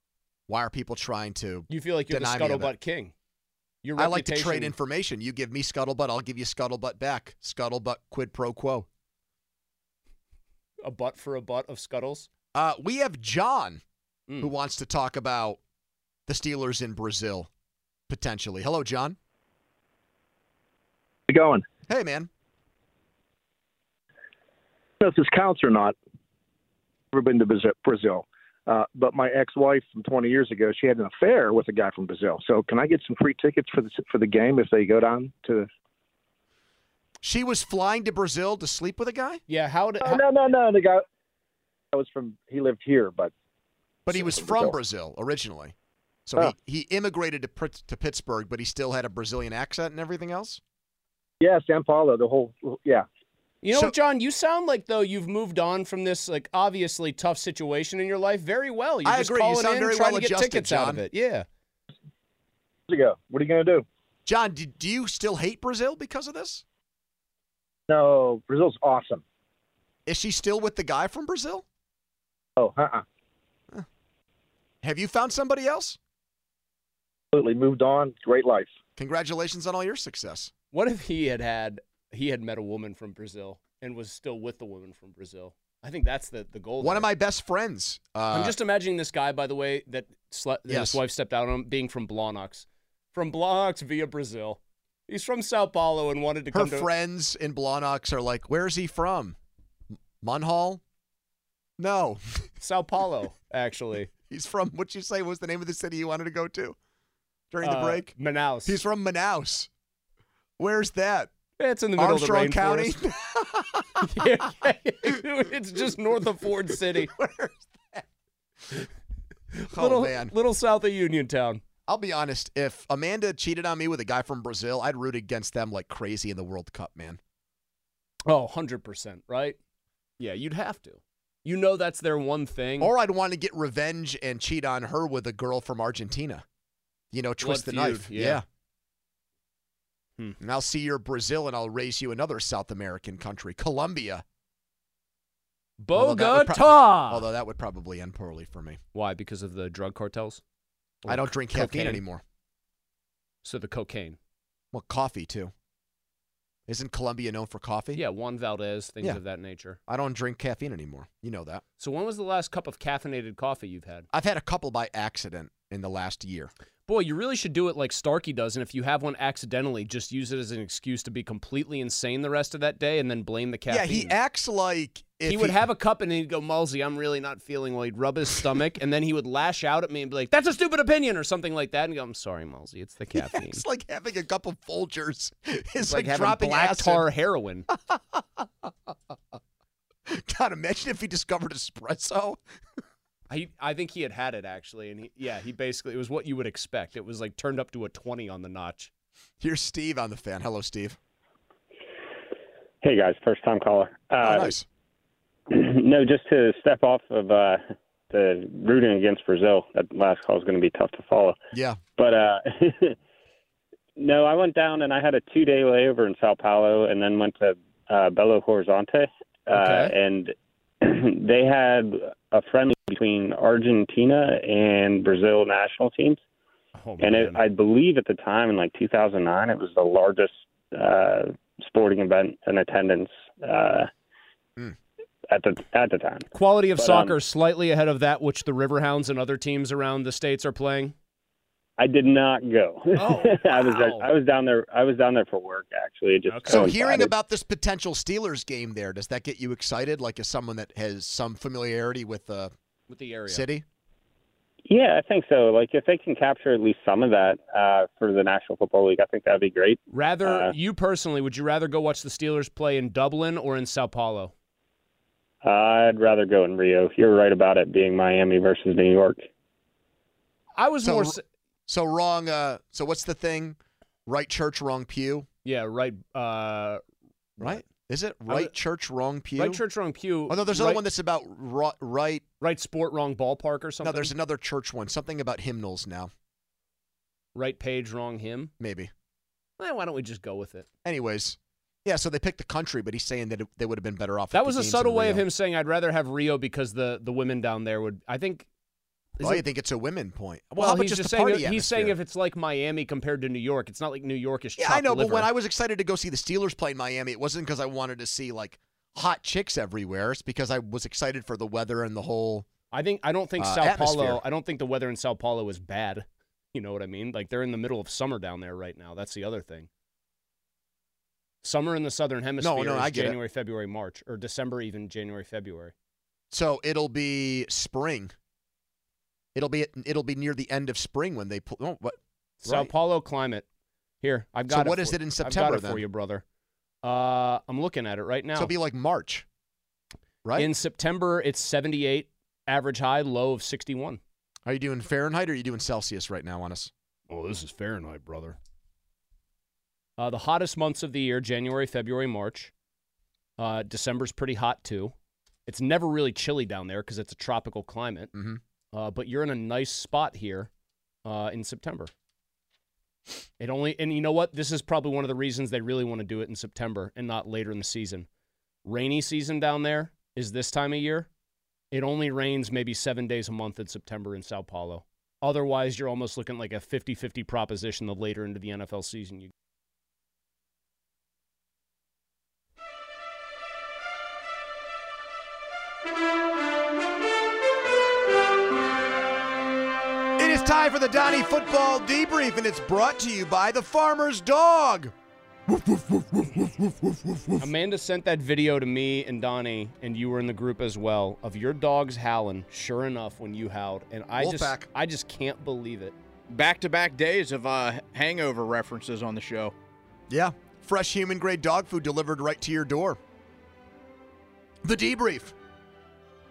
Why are people trying to? You feel like you're deny the me of it? scuttlebutt king. Your I like to trade reputation- information. You give me scuttlebutt, I'll give you scuttlebutt back. Scuttlebutt quid pro quo. a butt for a butt of scuttles. Hmm. Uh, we have John who wants to talk about the Steelers in Brazil potentially. Hello, John. it going? Hey, man. I don't know if this counts or not. Never been to Brazil- Brazil, uh, but my ex-wife from 20 years ago, she had an affair with a guy from Brazil. So can I get some free tickets for the for the game if they go down to? She was flying to Brazil to sleep with a guy. Yeah, how did? Oh, no, no, no. The guy I was from. He lived here, but But he was from Brazil originally, so Huh. he, he immigrated to Prit- to Pittsburgh, but he still had a Brazilian accent and everything else. yeah, San Paulo. The whole yeah. You know, what, John, you sound like though you've moved on from this like obviously tough situation in your life very well. You're I just agree. You calling sound in very trying to well get adjusted, tickets out of John. it. Yeah. Years ago, what are you gonna do? John, do, do you still hate Brazil because of this? No, Brazil's awesome. Is she still with the guy from Brazil? Oh, uh-uh. Have you found somebody else? Absolutely moved on. Great life. Congratulations on all your success. What if he had had he had met a woman from Brazil and was still with the woman from Brazil? I think that's the the goal. One there. of my best friends. Uh, I'm just imagining this guy, by the way, that, sle- that Yes. his wife stepped out on him, being from Blonox, from Blonox via Brazil. He's from Sao Paulo and wanted to her come to. friends in Blonox are like, "Where is he from? M- Munhall? No, Sao Paulo. Actually, he's from what you say was the name of the city you wanted to go to during the Uh, break. Manaus. He's from Manaus. Where's that? It's in the middle Armstrong of the County. rainforest. it's just north of Ford City. Oh, little, man. little south of Uniontown. I'll be honest. If Amanda cheated on me with a guy from Brazil, I'd root against them like crazy in the World Cup, man. Oh, 100%, right? Yeah, you'd have to. You know that's their one thing. Or I'd want to get revenge and cheat on her with a girl from Argentina. You know, twist Blood the feud, knife. yeah. Hmm. And I'll see you're Brazil and I'll raise you another South American country, Colombia. Although that would Bogota. prob- although that would probably end poorly for me. Why? Because of the drug cartels? Oh, I don't drink caffeine cocaine. anymore. So the cocaine. Well, coffee too. Isn't Colombia known for coffee? Yeah, Juan Valdez, things Yeah. of that nature. I don't drink caffeine anymore. You know that. So when was the last cup of caffeinated coffee you've had? I've had a couple by accident in the last year. Boy, you really should do it like Starkey does, and if you have one accidentally, just use it as an excuse to be completely insane the rest of that day, and then blame the caffeine. Yeah, he acts like if he would have a cup and he'd go, Mulsey, I'm really not feeling well. He'd rub his stomach and then he would lash out at me and be like, that's a stupid opinion or something like that. And go, I'm sorry, Mulsey, it's the caffeine. It's like having a couple of Folgers. It's, like, having dropping black acid. tar heroin. God, imagine if he discovered espresso. I, I think he had had it actually. And he, yeah, he basically, it was what you would expect. It was like turned up to a 20 on the notch. Here's Steve on the fan. Hello, Steve. Hey guys, first time caller. Uh, Oh, nice. no, just to step off of uh, the rooting against Brazil. That last call is going to be tough to follow. Yeah. But uh, no, I went down and I had a two day layover in Sao Paulo, and then went to uh, Belo Horizonte, uh, Okay. and they had a friendly between Argentina and Brazil national teams. and it, I believe at the time in like 2009, it was the largest uh, sporting event in attendance uh, Hmm. at the at the time. Quality of But, um, soccer slightly ahead of that which the Riverhounds and other teams around the states are playing. I did not go. Oh, I was I was down there. I was down there for work actually. It just So hearing coincided. about this potential Steelers game there, does that get you excited? Like as someone that has some familiarity with the with the area city? Yeah, I think so. Like if they can capture at least some of that uh, for the National Football League, I think that'd be great. Rather, Uh, you personally, would you rather go watch the Steelers play in Dublin or in Sao Paulo? I'd rather go in Rio. You're right about it being Miami versus New York. I was so, more so wrong. Uh, so what's the thing? Right church, wrong pew. Yeah, right. Uh, right? Is it I right was- church, wrong pew? Right church, wrong pew. Oh no, there's right- another one that's about ro- right. Right sport, wrong ballpark, or something. No, there's another church one. Something about hymnals now. right page, wrong hymn. Maybe. Eh, why don't we just go with it? Anyways, yeah. So they picked the country, but he's saying that it, they would have been better off. That was a subtle way of him saying, "I'd rather have Rio because the the women down there would." I think. is Oh, it- you think it's a women point? Well, Well, how about he's just the saying party if- he's saying atmosphere? if it's like Miami compared to New York, it's not like New York is. Yeah, I chopped know, but when liver. I was excited to go see the Steelers play in Miami, it wasn't because I wanted to see like hot chicks everywhere. It's because I was excited for the weather and the whole. I think I don't think uh, Sao Paulo. atmosphere. I don't think the weather in Sao Paulo is bad. You know what I mean? Like they're in the middle of summer down there right now. That's the other thing. Summer in the southern hemisphere no, is I get it. January, February, March, or December, even January, February. So it'll be spring. It'll be it'll be near the end of spring when they pl- oh, what Sao right. Paulo climate. Here, I've got. So what what is is it in September, I've got it for then? you, brother. Uh, I'm looking at it right now. So it'll be like March, right? in September, it's 78, average high, low of 61. Are you doing Fahrenheit or are you doing Celsius right now on us? Oh, this is Fahrenheit, brother. Uh, the hottest months of the year: January, February, March. Uh, December's pretty hot too. It's never really chilly down there because it's a tropical climate. Mm-hmm. Uh, but you're in a nice spot here uh, in September. It only and you know what? This is probably one of the reasons they really want to do it in September and not later in the season. Rainy season down there is this time of year. It only rains maybe seven days a month in September in Sao Paulo. Otherwise, you're almost looking like a 50 50 proposition the later into the NFL season you It is time for the Donnie Football Debrief, and it's brought to you by the Farmer's Dog. Amanda sent that video to me and Donnie, and you were in the group as well, of your dogs howling. Sure enough, when you howled, and I just, Wolfpack. I just can't believe it. Back to back days of uh, hangover references on the show. Yeah, fresh human grade dog food delivered right to your door. The debrief.